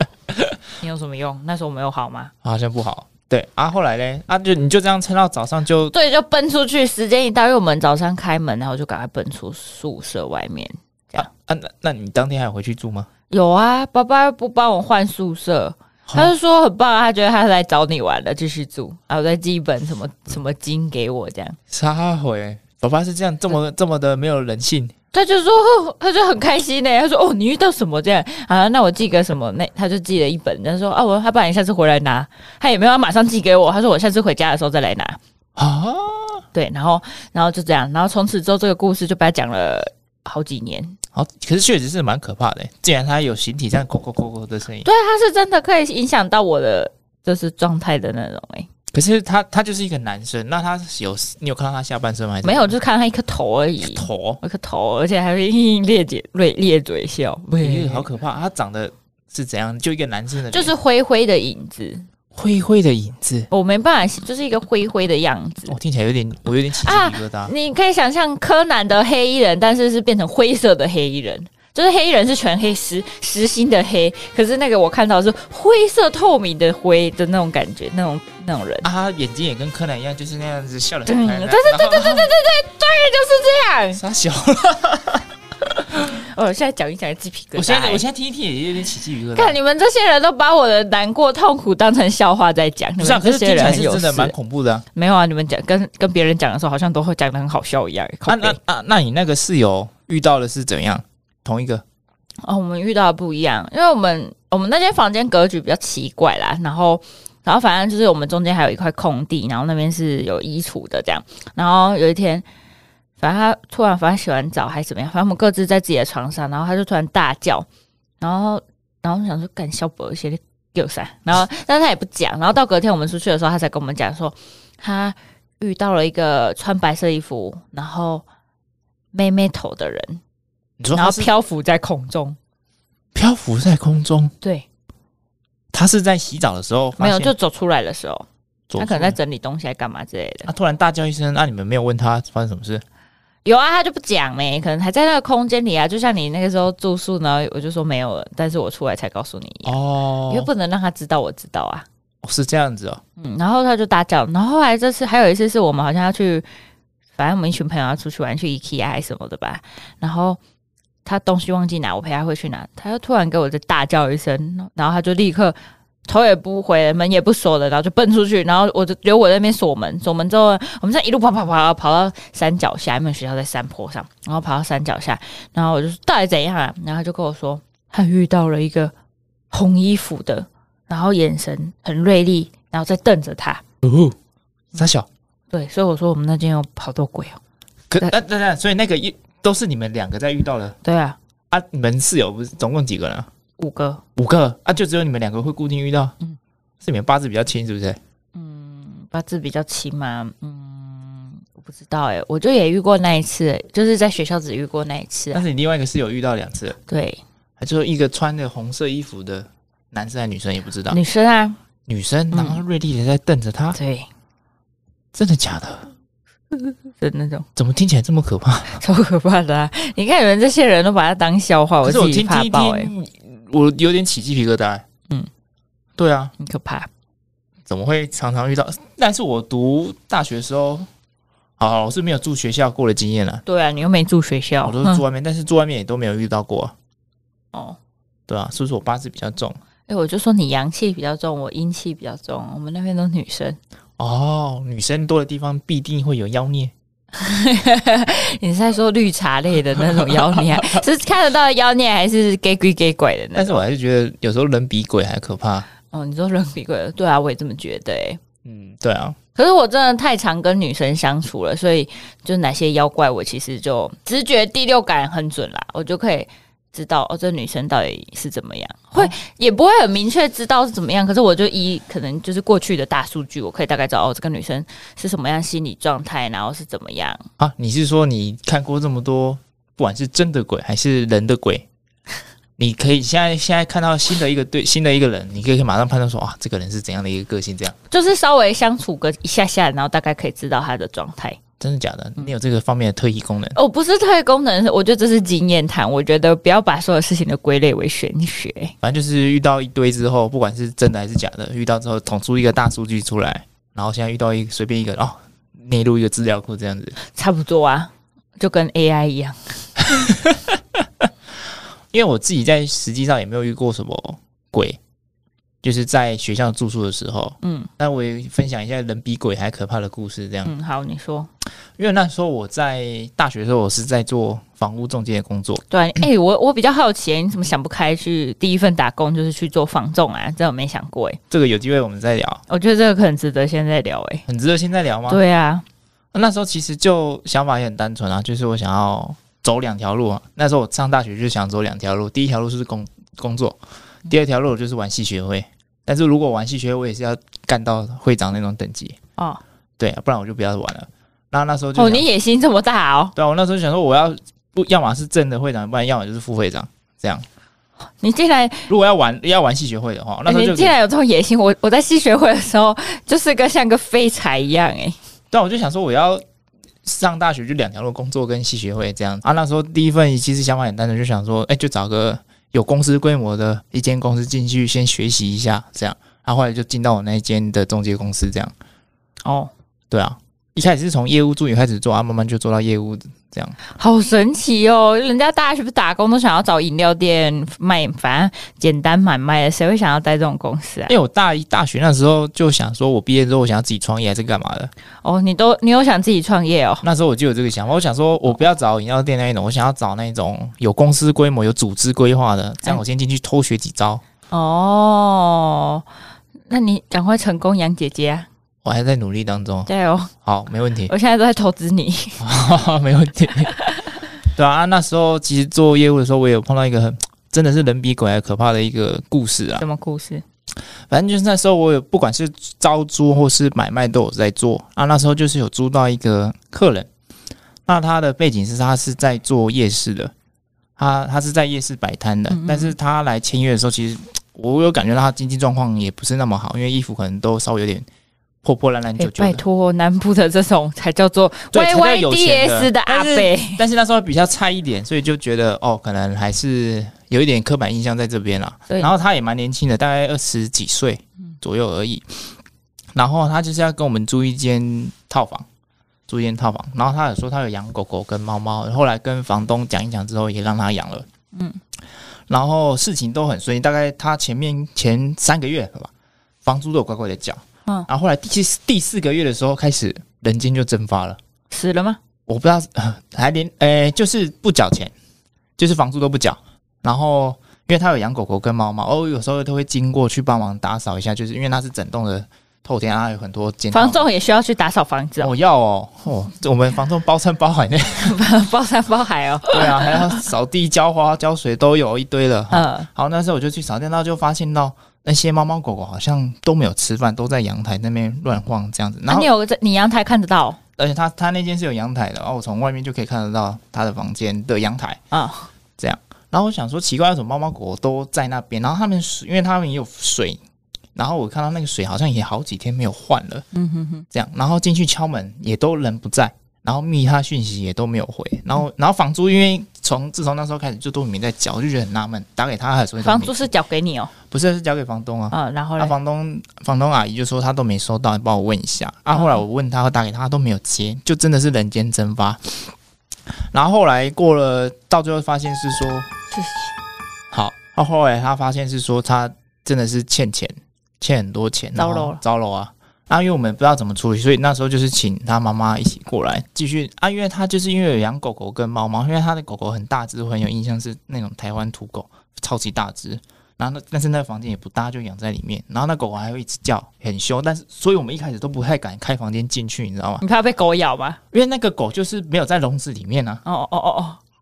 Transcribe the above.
你有什么用？那时候我们有好吗？好像不好。对啊，后来嘞啊，就你就这样撑到早上就对，就奔出去。时间一到，因为我们早上开门，然后就赶快奔出宿舍外面。啊啊，那那你当天还有回去住吗？有啊，爸爸又不帮我换宿舍，他就说很棒啊，他觉得他来找你玩了，继续住。然后再寄一本什么什么经给我这样。撒回，爸爸是这样这嗯么这么的没有人性。他就说，哦他就很开心呢、他说：“哦，你遇到什么这样啊？那我寄个什么？那他就寄了一本。他说：啊，我他爸，你下次回来拿。他也没有要马上寄给我，他说我下次回家的时候再来拿。啊，对，然后然后就这样，然后从此之后这个故事就被他讲了好几年。好，可是确实是蛮可怕的。既然它有形体这样扣扣扣扣的声音，对，他是真的可以影响到我的就是状态的那种、欸。哎，可是他他就是一个男生，那他有你有看到他下半身吗？还是没有，就是看他一颗头而已，头，一颗头，而且还会嘤嘤咧嘴咧咧嘴笑，喂、哎好可怕！他长得是怎样？就一个男生的脸，就是灰灰的影子，灰灰的影子。我没办法形，就是一个灰灰的样子我、。听起来有嗯点，我有点起鸡皮疙瘩。你可以想象柯南的黑衣人，但是是变成灰色的黑衣人，就是黑衣人是全黑实实心的黑，可是那个我看到的是灰色透明的灰的那种感觉，那种那种人，啊，他眼睛也跟柯南一样，就是那样子笑得对很对开对朗。对对对对对对，就是这傻样。小，哦，现在讲一讲鸡皮疙瘩。哎我现在我现在听一听也有点起鸡皮疙看瘩。你们这些人都把我的难过、痛苦当成笑话在讲，你不是、啊，们可这是听些起人来很是有真的蛮事。恐怖的啊。没有啊，你们讲跟跟别人讲的时候，好像都会讲的很好笑一样。靠啊北那啊，那你那个室友遇到的是怎样？同一个哦，我们遇到的不一样，因为我们我们那间房间格局比较奇怪啦，然后然后反正就是我们中间还有一块空地，然后那边是有衣橱的这样，然后有一天。反正他突然，反正洗完澡还是怎么样，反正我们各自在自己的床上，然后他就突然大叫，然后，然后我想说干小博一些有啥，然后但是他也不讲，然后到隔天我们出去的时候，他才跟我们讲说他遇到了一个穿白色衣服，然后妹妹头的人，你说然哦他后是漂浮在空中，漂浮在空中，对，他是在洗澡的时候发没有，现就走出来的时候，走他出可来能在整理东西，还干嘛之类的。啊突然大叫一声，那、你们没有问他发生什么事？有啊，他就不讲没、可能还在那个空间里啊。就像你那个时候住宿呢，我就说没有了，但是我出来才告诉你一样，哦因为不能让他知道我知道啊。是这样子哦，嗯，然后他就大叫，然后后来这次还有一次是我们好像要去，反正我们一群朋友要出去玩，去 IKEA 还是什么的吧。然后他东西忘记拿，我陪他回去拿，他就突然给我就大叫一声，然后他就立刻头也不回，门也不锁的，然后就奔出去，然后我就留我在那边锁门，锁门之后，我们在一路跑跑跑跑到山脚下，因为我们学校在山坡上，然后跑到山脚下，然后我就说到底怎样啊？然后他就跟我说，他遇到了一个红衣服的，然后眼神很锐利，然后在瞪着他。哦，傻小，对，所以我说我们那间有好多鬼哦。可对那那那，所以那个一都是你们两个在遇到的对啊，啊？你们室友不是总共几个人啊？五个，五个啊，就只有你们两个会固定遇到。嗯是你们八字比较轻，是不是？嗯，八字比较轻嘛，嗯，我不知道哎、我就也遇过那一次、就是在学校只遇过那一次、啊但是你另外一个室友遇到两次，对，还就一个穿着红色衣服的男生还是女生也不知道，女生啊，女生，然后锐利的在瞪着他，对，真的假的？的那种怎么听起来这么可怕？ 超可怕的、啊。你看你们这些人都把它当笑话，可是自我己听怕听一爆哎、听，我有点起鸡皮疙瘩、欸嗯，对啊，很可怕。怎么会常常遇到？但是我读大学的时候，好好我是没有住学校过的经验了，对啊，你又没住学校，我都是哼住外面，但是住外面也都没有遇到过、啊，哦。对啊，是不是我八字比较重？ 哎、我就说你阳气比较重，我阴气比较重。我们那边都女生，哦，女生多的地方必定会有妖孽。你是在说绿茶类的那种妖 孽啊，是看得到的妖孽，还是 gay 鬼 gay 鬼的那但种？是我还是觉得有时候人比鬼还可怕。哦，你说人比鬼的，对啊，我也这么觉得、欸。嗯，对啊，可是我真的太常跟女生相处了，所以就哪些妖怪，我其实就直觉第六感很准啦，我就可以知道哦，这女生到底是怎么样，会、也不会很明确知道是怎么样。可是我就依可能就是过去的大数据，我可以大概知道哦，这个女生是什么样心理状态，然后是怎么样。啊，你是说你看过这么多，不管是真的鬼还是人的鬼，你可以现在现在看到新的一个对新的一个人，你可以马上判断说啊，这个人是怎样的一个个性，这样就是稍微相处个一下下，然后大概可以知道她的状态。真的假的？你有这个方面的特异功能？哦，不是特异功能，我觉得这是经验谈。我觉得不要把所有事情都归类为玄学。反正就是遇到一堆之后，不管是真的还是假的，遇到之后统出一个大数据出来，然后现在遇到一个随便一个哦，内入一个资料库这样子。差不多啊，就跟 AI 一样。因为我自己在实际上也没有遇过什么鬼，就是在学校住宿的时候，嗯那我也分享一下人比鬼还可怕的故事，这样。嗯，好，你说因为那时候我在大学的时候，我是在做房屋中介的工作，对啊、哎、我我比较好奇，欸你怎么想不开去第一份打工就是去做房仲啊？这我没想过哎，这个有机会我们再聊，我觉得这个可能值得现在聊哎。很值得现在聊吗？对啊，那时候其实就想法也很单纯啊，就是我想要走两条路啊。那时候我上大学就想走两条路，第一条路是工工作，嗯第二条路就是玩系学会。但是如果玩系学会，我也是要干到会长那种等级，哦对啊，不然我就不要玩了。那那时候就哦，想你野心这么大哦，对啊，我那时候就想说我要不要么是正的会长，不然要么就是副会长这样。你竟然如果要玩要玩系学会的话，哦那时候就给你竟然有这种野心！我我在系学会的时候就是跟像个废柴一样哎。但啊我就想说，我要上大学就两条路，工作跟系学会这样啊。那时候第一份其实想法很单纯，就想说，哎、就找个有公司规模的一间公司进去先学习一下，这样。啊，后来就进到我那一间的中介公司，这样。哦，对啊，一开始是从业务助理开始做，啊，慢慢就做到业务这样。好神奇哦！人家大学不是打工都想要找饮料店卖，反正简单买卖的，谁会想要待这种公司啊？因为我大一大学那时候就想说，我毕业之后我想要自己创业还是干嘛的。哦，你都你有想自己创业哦？那时候我就有这个想法，我想说我不要找饮料店那一种，我想要找那种有公司规模、有组织规划的，这样我先进去偷学几招。哦，那你赶快成功，杨姐姐、啊，我还在努力当中。加油！好，没问 题，我现在都在投 资你。没问题。对啊，那时候其实做业务的时候，我也有碰到一个很真的是人比鬼还可怕的一个故事啊。什么故事？反正就是那时候我有不管是招租或是买卖都有在做啊。那时候就是有租到一个客人，那他的背景是他是在做夜市的，他他是在夜市摆摊的，嗯嗯但是他来签约的时候，其实我有感觉到他经济状况也不是那么好，因为衣服可能都稍微有点破破烂烂哎、旧旧的。拜托，南部的这种才叫做对才叫有钱 YYDS 的阿但是贝。但是那时候比较菜一点，所以就觉得哦，可能还是有一点刻板印象在这边啦。对嗯然后他也蛮年轻的，大概二十几岁左右而已。然后他就是要跟我们租一间套房，租一间套房。然后他有说他有养狗狗跟猫猫，后来跟房东讲一讲之后，也让他养了。嗯，然后事情都很顺利，大概他前面前三个月吧，房租都有乖乖的缴。嗯然后后来第四第四个月的时候开始，人间就蒸发了。死了吗？我不知道，呃还连呃，就是不缴钱，就是房租都不缴。然后，因为他有养狗狗跟猫猫，哦，有时候都会经过去帮忙打扫一下，就是因为他是整栋的透天啊有很多间房仲也需要去打扫房子哦，我要哦，哦，这我们房仲包山包海呢，包山包 海哦。对啊，还要扫地、浇花、浇水都有一堆了。嗯，好，那时候我就去扫店，然后就发现到那些猫猫狗狗好像都没有吃饭，都在阳台那边乱晃这样子。然那后啊你，有在你阳台看得到而且它它那间是有阳台的，然哦后我从外面就可以看得到它的房间的阳台。啊？然后我想说，奇怪，为什么猫猫狗狗都在那边？然后它们水，因为它们也有水，然后我看到那个水好像也好几天没有换了，嗯哼哼，这样，然后进去敲门也都人不在，然后密他讯息也都没有回，然嗯后然后房租因为从自从那时候开始就都没在缴，我就觉得很纳闷，打给他还是会房租是缴给你哦。不是是交给房东啊。嗯，然后那、呢？房东房东阿姨就说她都没收到，你帮我问一下。啊，嗯后来我问她，打给她都没有接，就真的是人间蒸发。然后后来过了，到最后发现是说，是好，到后来他发现是说他真的是欠钱，欠很多钱，然后糟了糟了啊！啊，因为我们不知道怎么处理，所以那时候就是请他妈妈一起过来继续啊，因为他就是因为有养狗狗跟猫猫，因为他的狗狗很大只，我很有印象是那种台湾土狗，超级大只。然后那但是那个房间也不大，就养在里面。然后那狗狗还会一直叫，很凶。但是所以我们一开始都不太敢开房间进去，你知道吗？你怕被狗咬吗？因为那个狗就是没有在笼子里面啊，哦哦哦哦，